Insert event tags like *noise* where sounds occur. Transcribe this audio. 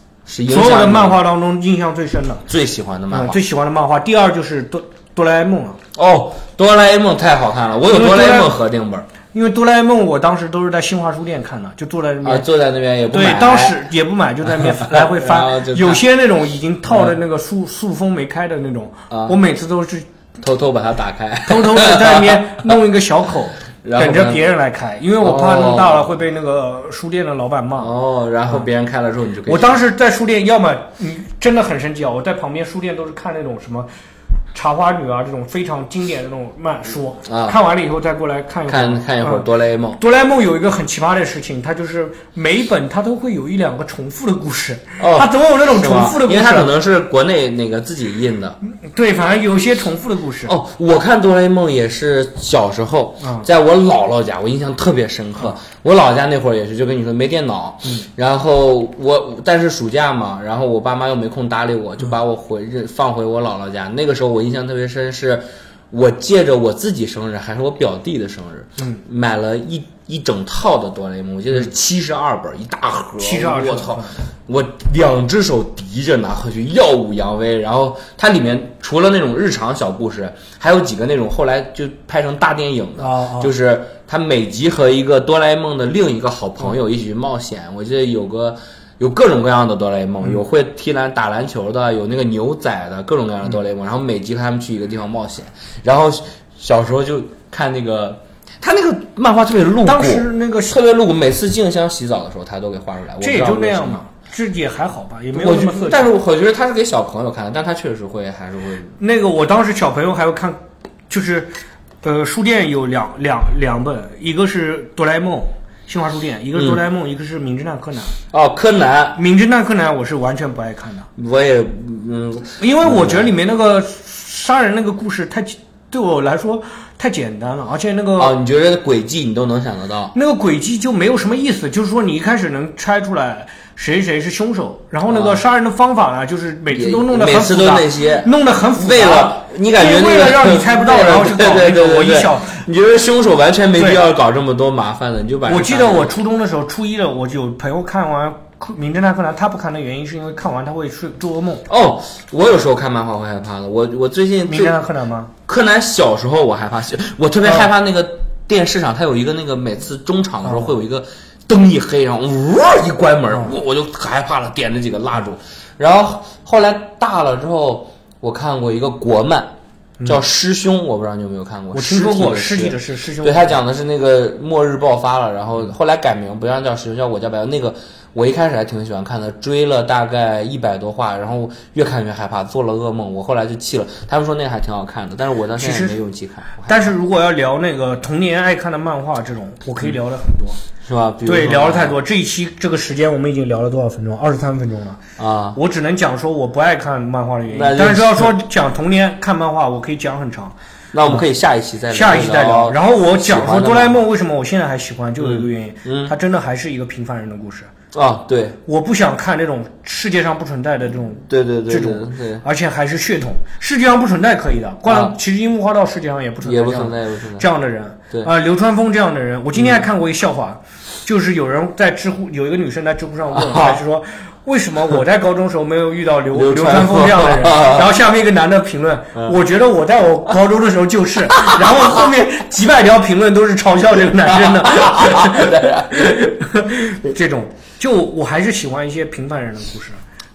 是影所有响的你漫画当中印象最深的，最喜欢的漫嗯，画。最喜欢的漫画。第二就是哆哆啦 A 梦了，哦，哆啦 A 梦太好看了，我有因为哆啦哆啦 A 梦合订本因为哆啦 A 梦我当时都是在新华书店看的，就坐在那边。啊，坐在那边也不对买。，当时也不买，就在那 *laughs* 边来回然后翻啊就。看嗯有些那种已经套的那个塑塑封没开的那种啊，我每次都是偷偷把它打开，偷偷的在那边弄一个小口， *laughs* 然后等着别人来开，因为我怕弄大了会被那个书店的老板骂。哦，然后别人开了之后你就可以。我当时在书店，要么你真的很神奇啊！我在旁边书店都是看那种什么《茶花女》啊这种非常经典的那种漫书，啊看完了以后再过来看一会儿。看看一会儿嗯哆啦 A 梦。哆啦 A 梦有一个很奇葩的事情，它就是每一本它都会有一两个重复的故事，哦它总有那种是重吗复的？故因事为，它可能是国内那个自己印的。对，反正有些重复的故事。哦，我看哆啦 A 梦也是小时候嗯，在我姥姥家，我印象特别深刻。我姥姥家那会儿也是，就跟你说没电脑，嗯然后我但是暑假嘛，然后我爸妈又没空搭理嗯我，就把我回日放回我姥姥家。那个时候我印象特别深是。我借着我自己生日，还是我表弟的生日，嗯买了一一整套的哆啦 A 梦，我记得是七十二本，一大盒。 72我操！我两只手提着拿回去，耀武扬威。然后它里面除了那种日常小故事，还有几个那种后来就拍成大电影的，哦哦就是他每集和一个哆啦 A 梦的另一个好朋友一起去冒险。我记得有个。有各种各样的哆啦 A 嗯梦，有会踢篮打篮球的，有那个牛仔的，各种嗯各样的哆啦 A 梦。然后每集和他们去一个地方冒险。然后小时候就看那个，他那个漫画特别露骨，当时那个特别露骨。每次静香洗澡的时候，他都给画出来。我不这知也道就为那样什么嘛，这也还好吧，也没有我那觉么色情。但是我觉得他是给小朋友看的，但他确实会还是会那个我当时小朋友还会看，就是，呃，书店有两两两本，一个是哆啦 A 梦，新华书店，嗯一个是哆啦 A 梦，一个是名侦探柯南。哦，柯南名侦探柯南我是完全不爱看的，我也嗯因为我觉得里面那个杀人那个故事太简对我来说太简单了，而且那个、哦，你觉得轨迹你都能想得到，那个轨迹就没有什么意思，就是说你一开始能猜出来谁谁是凶手，然后那个杀人的方法呢，啊就是每次都弄得也很哦每次复都杂，那些弄得很复杂，为了你感觉对那为个了让你猜不到，为了然后去搞 *laughs* 对那对个，对我一对小你觉得凶手完全没对必要搞这么多麻烦的，你就把我人记杀得了我初中的时候，初一的我就有朋友看完《名侦探柯南》，他不看的原因是因为看完他会睡做噩梦。哦，我有时候看漫画会害怕的，我我最近名侦最探柯南吗？柯南小时候我害怕，我特别哦害怕那个电视上，它有一个那个每次中场的时候哦会有一个灯一黑，然后呜一关门，嗯我我就可害怕了，点了几个蜡烛。然后后来大了之后，我看过一个国漫叫《师兄》，我不知道你有没有看过。嗯我听说过，尸尸体体的的是师兄对，他讲的是那个末日爆发了，然后后来改名，不让叫石叫我叫白那个。我一开始还挺喜欢看的，追了大概一百多话，然后越看越害怕，做了噩梦。我后来就弃了。他们说那个还挺好看的，但是我到现在其也实没勇气看，我还但是如果要聊那个童年爱看的漫画这种，我可以聊的很多。是吧？比如对，说聊了太多。这一期这个时间我们已经聊了多少分钟？二十三分钟了。啊。我只能讲说我不爱看漫画的原因，那就但是要是说讲童年看漫画，我可以讲很长。那我们可以下一期再聊下一期再聊。然后我讲喜说欢的哆啦 A 漫梦为什么我现在还喜欢，就有一个原因，嗯它真的还是一个平凡人的故事。啊，对我不想看这种世界上不存在的这种，对对对这对种对，而且还是血统。世界上不存在可以的，灌篮、啊其实樱木花道世界上也不存在也不这样存的在也不存在。这样的人。对嗯啊、流川枫这样的人，我今天还看过一个笑话，就是有人在知乎有一个女生在知乎上问，啊还是说。为什么我在高中时候没有遇到刘流流川川嗯枫这样 *laughs* 的人？啊然后下面一个男的评论，我觉得我在我高中的时候就是。 *laughs* 然后后面几百条评论都是嘲笑这个男生 *laughs* 的。这种，就我还是喜欢一些平凡人的故事。